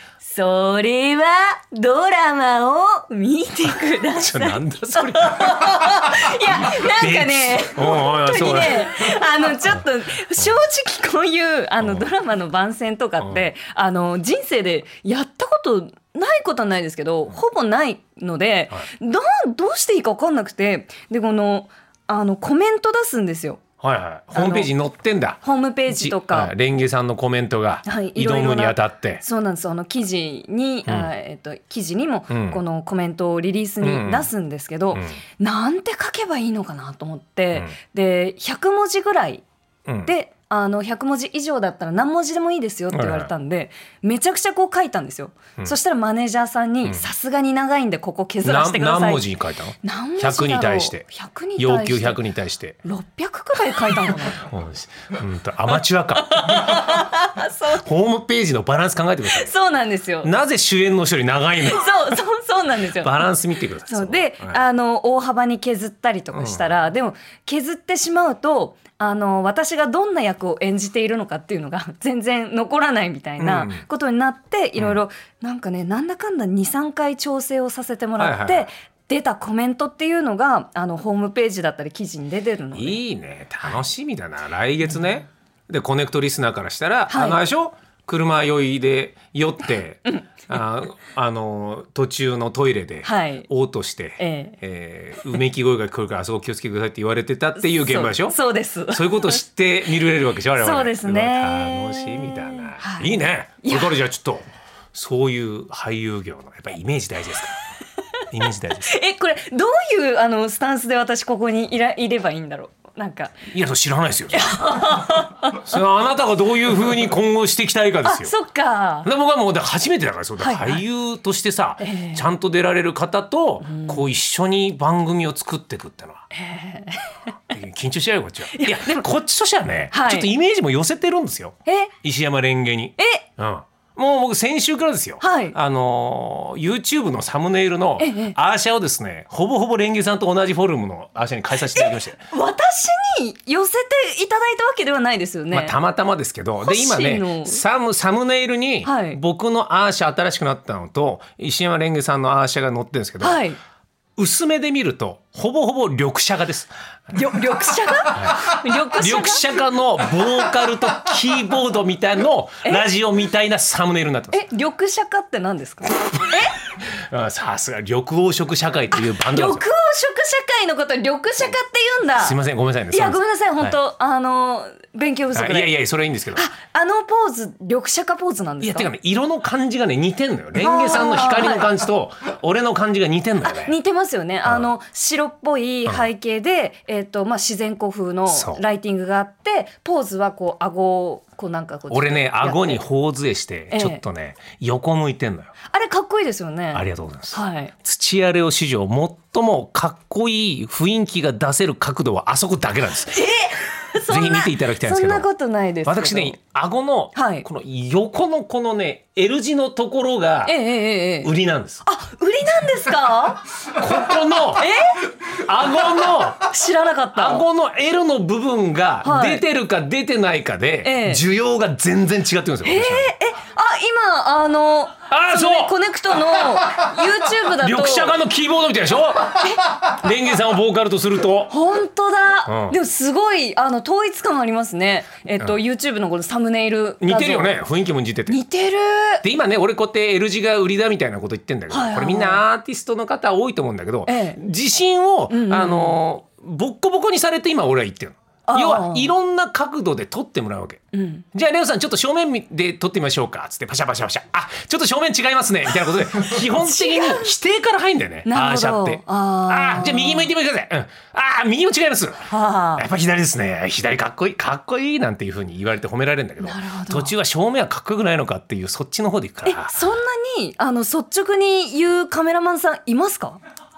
れはドラマを見てくだちさょいなんだ それいやなんかねおいおい本当に そうだね、あのちょっと正直こういうあのドラマの番宣とかって、あの人生でやったことないことはないですけど、ほぼないので、どうどうしていいか分かんなくてでこのあのコメント出すんですよはいはいホームページに載ってんだホームページとかじはい。レンゲさんのコメントがはいいろい挑ろなむにあたって、そうなんですあの記事に、うんあえっと記事にもうんこのコメントをリリースに出すんですけど、なんて書けばいいのかなと思って、うんで100文字ぐらいうんうんであの100文字以上だったら何文字でもいいですよって言われたんで、めちゃくちゃこう書いたんですよ、うんそしたらマネージャーさんうに「んさすがに長いんでここ削らせ何てください」何文字に書いたの何文字だろう100に対して100に対して要求100に対して、 600くらい書いたのか なうん、うんとアマチュアかあ そうホームページのバランス考えてくださいそうなんですよなぜ主演の人より長いの そうそうそうなんですよバランス見てください。そうで、はいあの大幅に削ったりとかしたら、でも削ってしまうとあの私がどんな役を演じているのかっていうのが 全然残らないみたいなうんことになって、いろいろなんかねなんだかんだ23回調整をさせてもらっはいはいて。出たコメントっていうのがあのホームページだったり記事に出てるのでいいね、楽しみだな、来月ね。で、コネクトリスナーからしたら、はいあのあれでしょ車酔いで酔って、ああの途中のトイレではい嘔吐して、ええーうめき声が聞こえるからあそこ気をつけてくださいって言われてたっていう現場でしそょ。うそうですそういうことを知って見れるわけでしょ我々そうですね楽しみだな、はいい、いねいやこれからじゃあちょっとそういう俳優業のやっぱりイメージ大事ですから イメージ大事で すえこれどういうあのスタンスで私ここにいらいればいいんだろうなんかいや、それ知らないですよ。それはあなたがどういうふうに今後していきたいかであすよ。そっかで僕はもうだから初めてだからそうだはいはい俳優としてさ、ええちゃんと出られる方とこう一緒に番組を作っていくってのは、 緊張しないよこっちはいやでもこっちとしてはね、はいちょっとイメージも寄せてるんですよえ石山レンゲに、えうん、もう僕先週からですよ、はいあのー YouTube のサムネイルのええアーシャをですねほぼほぼレンゲさんと同じフォルムのアーシャに変えさせていただきまして私に寄せていただいたわけではないですよね。まあ、たまたまですけどで今星野ねサムサムネイルにはい僕のアーシャ新しくなったのと石山レンゲさんのアーシャが載ってるんですけど、 はい。薄めで見るとほぼほぼ緑茶がです緑緑茶が緑茶が緑茶がのボーカルとキーボードみたいのラジオみたいなサムネイルになってまえす緑茶化って何ですか？あさすが緑黄色社会というバン緑ドなん黄色で社会のことを緑茶化って言うんだ。すすいませんごめんなさいねいやごめんなさいは本当、あの勉強不足あで。いやいやそれはいいんですけどあのポーズ緑茶化ポーズなんでいすやか？てかね色の感じがね似てんのよレンゲさんの光の感じと俺の感じが似てんのよね似てますよね、あの白っぽい背景で、えっとまあ、自然光風のそうライティングがあってポーズはこう顎をこうなんかこう俺ねやって顎に頬杖してええちょっとね、横向いてんのよあれかっこいいですよねありがとうございます、はい土屋レオ史上最もかっこいい雰囲気が出せる角度はあそこだけなんですそんな ぜひ見ていただきたいんですけどそんなことないですけど私ね顎のはいこの横のこのね L 字のところがええええええ売りなんです、あ売りなんです かここの顎の知らなかった顎の L の部分がはい出てるか出てないかええで需要が全然違ってくるんですよ、私はええ今あのあーのねそうコネクトの YouTube だと 緑茶がのキーボードみたいでしょ レンゲさんをボーカルとすると本当だ、うんでもすごいあの統一感ありますねえっと、YouTube のこのサムネイル画像似てるよね雰囲気も似てて似てるで今ね俺こうやって L 字が売りだみたいなこと言ってんだけど、はいはいはいこれみんなアーティストの方多いと思うんだけど、ええ自信を、んうんあのボッコボコにされて今俺は言ってるあのあ要はいろんな角度で撮ってもらうわけ。うんじゃあレオさんちょっと正面で撮ってみましょうかつってパシャパシャパシャあちょっと正面違いますねみたいなこと で基本的に否定から入るんだよねなあるほーしゃどってあーあーじゃあ右向いてみてください、うん、ああ右も違いますはやあっぱ左ですね左かっこいいかっこいいなんていうふうに言われて褒められるんだけどなるほど途中は正面はかっこよくないのかっていうそっちの方でいくかえらそんなにあの率直に言うカメラマンさんいますか